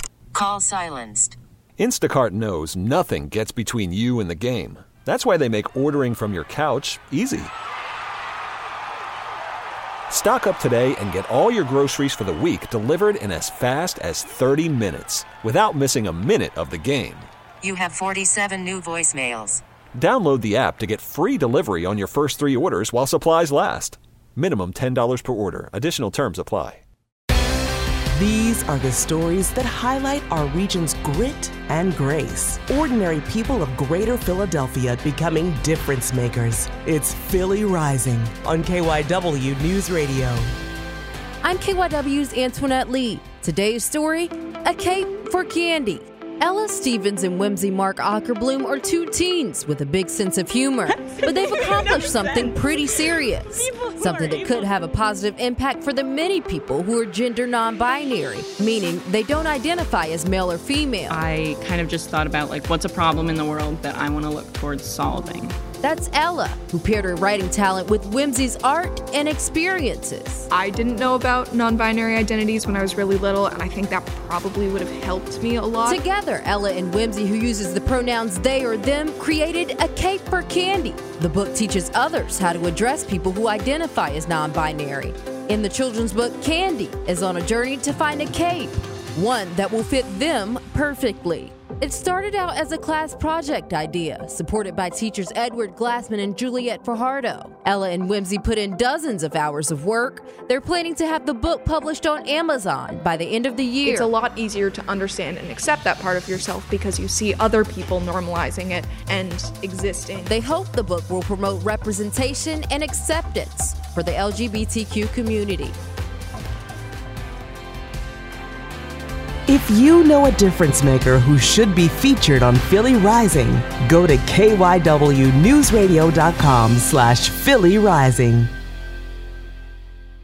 Call silenced. Instacart knows nothing gets between you and the game. That's why they make ordering from your couch easy. Stock up today and get all your groceries for the week delivered in as fast as 30 minutes without missing a minute of the game. You have 47 new voicemails. Download the app to get free delivery on your first three orders while supplies last. Minimum $10 per order. Additional terms apply. These are the stories that highlight our region's grit and grace. Ordinary people of greater Philadelphia becoming difference makers. It's Philly Rising on KYW News Radio. I'm KYW's Antoinette Lee. Today's story A Cape for Candy. Ella Stevens and Whimsy Mark Ackerbloom are two teens with a big sense of humor, but they've accomplished something pretty serious. Something that could have a positive impact for the many people who are gender non binary, meaning they don't identify as male or female. I kind of just thought about like what's a problem in the world that I want to look towards solving. That's Ella, who paired her writing talent with Whimsy's art and experiences. I didn't know about non binary identities when I was really little, and I think that probably would have helped me a lot. Together, Ella and Whimsy, who uses the pronouns they or them, created A Cape for Candy. The book teaches others how to address people who identify as non binary. In the children's book, Candy is on a journey to find a cape, one that will fit them perfectly. It started out as a class project idea, supported by teachers Edward Glassman and Juliet Fajardo. Ella and Whimsy put in dozens of hours of work. They're planning to have the book published on Amazon by the end of the year. It's a lot easier to understand and accept that part of yourself because you see other people normalizing it and existing. They hope the book will promote representation and acceptance for the LGBTQ community. If you know a difference maker who should be featured on Philly Rising, go to kywnewsradio.com slash Philly Rising.